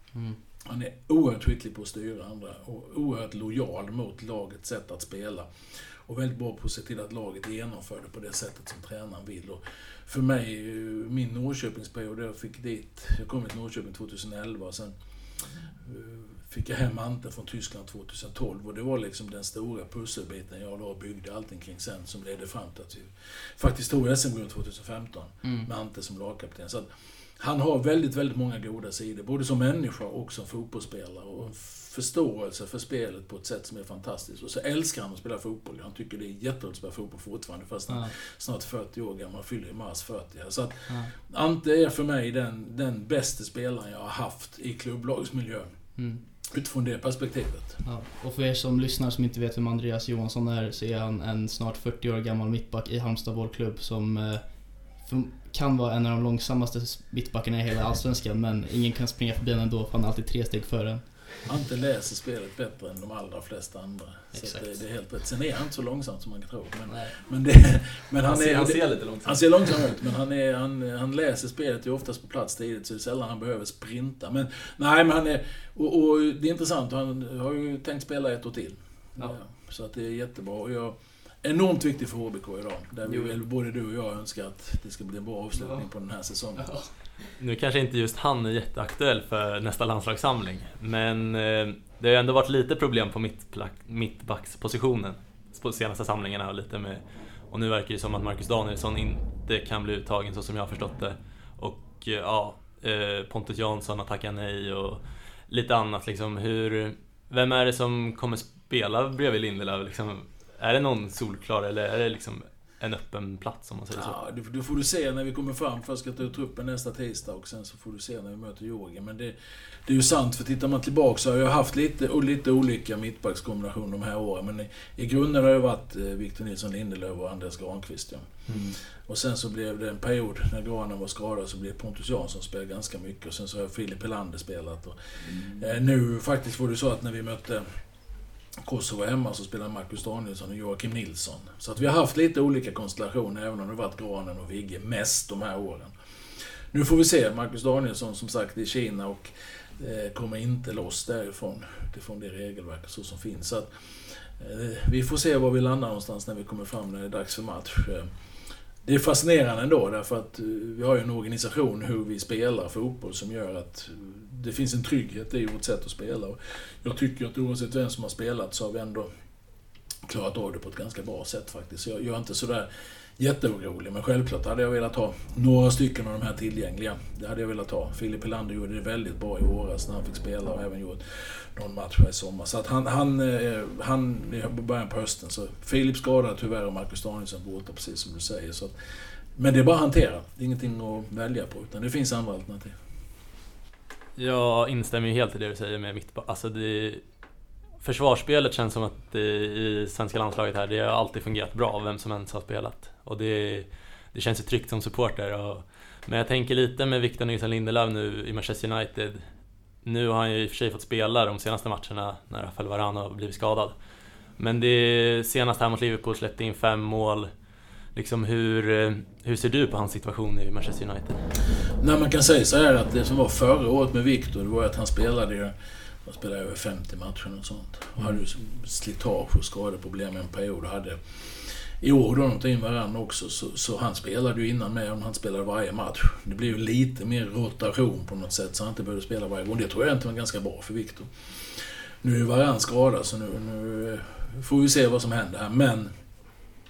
Mm. Han är oerhört skicklig på att styra andra och oerhört lojal mot lagets sätt att spela. Och väldigt bra på att se till att laget genomför det på det sättet som tränaren vill. Och för mig, min Norrköpingsperiod, jag fick dit... Jag kom till Norrköping 2011 och sen eh, fick jag hem Ante från Tyskland 2012 och det var liksom den stora pusselbiten jag då byggde allting kring sen som ledde fram till att vi faktiskt tog SM-guld 2015 mm. med Ante som lagkapten. Så att han har väldigt, väldigt många goda sidor, både som människa och som fotbollsspelare. Och en förståelse för spelet på ett sätt som är fantastiskt. Och så älskar han att spela fotboll. Han tycker det är jätteroligt att spela fotboll fortfarande, fast han är snart 40 år gammal, fyller i mars 40. Så att ja. Ante är för mig den, den bästa spelaren jag har haft i klubblagsmiljö. Mm. Utifrån det perspektivet. Ja, och för er som lyssnar som inte vet vem Andreas Johansson är så är han en snart 40 år gammal mittback i Halmstad bollklubb som kan vara en av de långsammaste mittbackarna i hela Allsvenskan men ingen kan springa förbi honom ändå för han är alltid tre steg före Ante läser spelet bättre än de allra flesta andra. Exakt. Så det, det, är helt rätt. Sen är han inte så långsam som man kan tro. Men, men, det, men han, han, ser, är, han ser lite långsam Han ser långsam ut, men han, är, han, han läser spelet ju oftast på plats tidigt, så det är sällan han behöver sprinta. Men nej, men han är... Och, och det är intressant, han har ju tänkt spela ett år till. Ja. Så att det är jättebra. Och jag, enormt viktigt för HBK idag. Där vi väl både du och jag önskar att det ska bli en bra avslutning ja. på den här säsongen. Ja. nu kanske inte just han är jätteaktuell för nästa landslagssamling, men eh, det har ändå varit lite problem på mittbackspositionen på senaste samlingarna och lite med och nu verkar det som att Marcus Danielsson inte kan bli uttagen så som jag har förstått det. Och eh, ja, eh, Pontus Jansson har tackat nej och lite annat liksom. Hur, vem är det som kommer spela bredvid Lindelöf? Liksom, är det någon solklar eller är det liksom en öppen plats om man säger så. Ja, det, det får du se när vi kommer fram. Först ska jag ta ut truppen nästa tisdag och sen så får du se när vi möter Georgien. Men det, det är ju sant, för tittar man tillbaka så har jag haft lite, och lite olika mittbackskombinationer de här åren. Men i, i grunden har det varit eh, Victor Nilsson Lindelöf och Andreas Granqvist. Ja. Mm. Och sen så blev det en period när Granen var skadad så blev Pontus Jansson spelade ganska mycket. Och sen så har Filip Helander spelat. Och, mm. eh, nu faktiskt var det så att när vi mötte Kosovo hemma så spelar Marcus Danielsson och Joakim Nilsson. Så att vi har haft lite olika konstellationer, även om det varit Granen och Vigge mest de här åren. Nu får vi se. Marcus Danielsson som sagt i Kina och eh, kommer inte loss därifrån utifrån det regelverket så som finns. Så att, eh, vi får se var vi landar någonstans när vi kommer fram när det är dags för match. Det är fascinerande ändå därför att eh, vi har ju en organisation hur vi spelar fotboll som gör att eh, det finns en trygghet i vårt sätt att spela. Och jag tycker att oavsett vem som har spelat så har vi ändå klarat av det på ett ganska bra sätt faktiskt. Så jag, jag är inte sådär jätteorolig, men självklart hade jag velat ha några stycken av de här tillgängliga. Det hade jag velat ha. Filip Helander gjorde det väldigt bra i våras när han fick spela och även gjort någon match här i sommar. Så att han, han, eh, han i början på hösten. Så Filip skadade tyvärr och Marcus Danielsson borta, precis som du säger. Så att, men det är bara att hantera. Det är ingenting att välja på, utan det finns andra alternativ. Jag instämmer ju helt i det du säger med mittback. Alltså det, försvarsspelet känns som att det, i svenska landslaget här, det har alltid fungerat bra, vem som än har spelat. Och det, det känns ju tryggt som supporter. Och, men jag tänker lite med Victor Nilsson Lindelöf nu i Manchester United. Nu har han ju i och för sig fått spela de senaste matcherna när Rafael Varane har blivit skadad. Men det senaste här mot Liverpool släppte in fem mål. Liksom hur, eh, hur ser du på hans situation i Manchester United? Nej, man kan säga så här att det som var förra året med Victor, det var att han spelade ju han spelade över 50 matcher och sånt. Och hade ju slitage och skadeproblem en period. Och hade i år då de tog in varandra också, så, så, han spelade ju innan med om han spelade varje match. Det blev ju lite mer rotation på något sätt, så han inte behövde spela varje gång. Det tror jag inte var ganska bra för Victor. Nu är ju Varann skadad, så nu, nu får vi se vad som händer här. Men